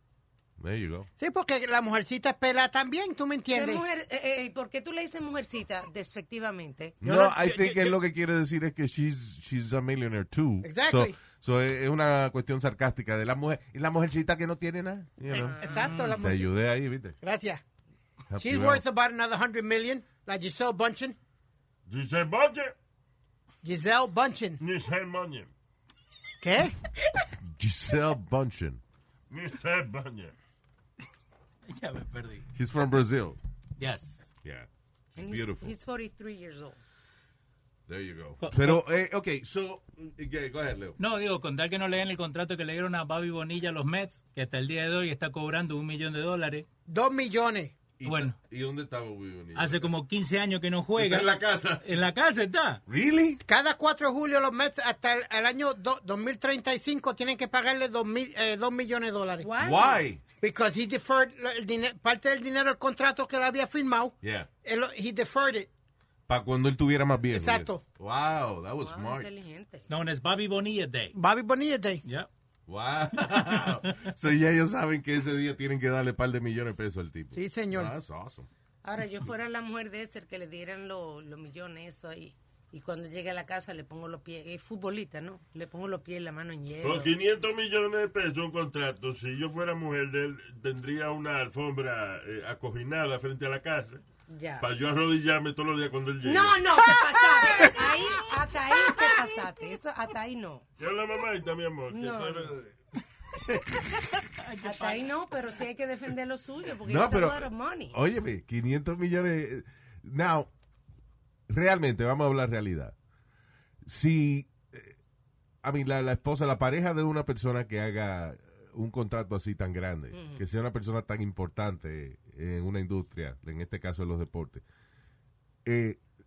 There you go. Sí, porque la mujercita es pelada también, ¿tú me ¿Qué entiendes? mujer, eh, eh, ¿Por qué tú le dices mujercita despectivamente? Yo no, no- I yo- think yo- él yo- lo que quiere decir es que she's, she's a millionaire too. Exactly. So, So, eh, es es una cuestión sarcástica de la mujer. Y la mujercita que no tiene nada. you know. Eh, Exacto, la Te mujer. ayudé ahí, viste. Gracias. Help She's you worth out. about another 100 million, like Giselle Bundchen. Dice Moñe, Giselle Bundchen. dice Moñe, ¿Qué? Giselle Bunchen. dice Moñe. Ya me perdí. She's from Brazil. Yes. Yeah. And he's, Beautiful. he's 43 years old. There you go. Pero, eh, ok, so, yeah, go ahead, Leo. No, digo, con tal que no leen el contrato que le dieron a Bobby Bonilla a los Mets, que hasta el día de hoy está cobrando un millón de dólares. Dos millones. ¿Y Bueno. ta- ¿Y dónde estaba Bobby Bonilla? Hace como 15 años que no juega. Está Eh, en la casa. En la casa está. ¿Really? Cada 4 de julio los Mets hasta el, el año do- 2035 tienen que pagarle 2 mil, eh, dos millones de dólares. Why? Why? Because he deferred la- el dine- parte del dinero del contrato que le había firmado. Yeah. él lo- he deferred it. Para cuando él tuviera más viejo. Exacto. Wow, that was Wow, smart. inteligente. No, es Bobby Bonilla Day. Bobby Bonilla Day. Ya. Wow. so ya ellos saben que ese día tienen que darle par de millones de pesos al tipo. Sí, señor. That's awesome. Ahora, yo fuera la mujer de ese, que le dieran lo- los millones, eso ahí. Y cuando llegue a la casa le pongo los pies, es futbolista, ¿no? Le pongo los pies y la mano en hielo. Por 500 millones de pesos un contrato, si yo fuera mujer de él, tendría una alfombra eh, acoginada frente a la casa. Ya. Para yo arrodillarme todos los días cuando él llegue. No, no, te pasaste. Ahí, hasta ahí te pasaste. Eso, hasta ahí no. Y habla mamá mi amor. que No, tú eres- Hasta ahí no, pero sí hay que defender lo suyo, porque No, es pero. a lot of money. Óyeme, 500 millones. eh, Now, realmente, vamos a hablar realidad. Si. eh, A mí, la, la esposa, la pareja de una persona que haga un contrato así tan grande, que sea una persona tan importante en una industria, en este caso en los deportes, eh,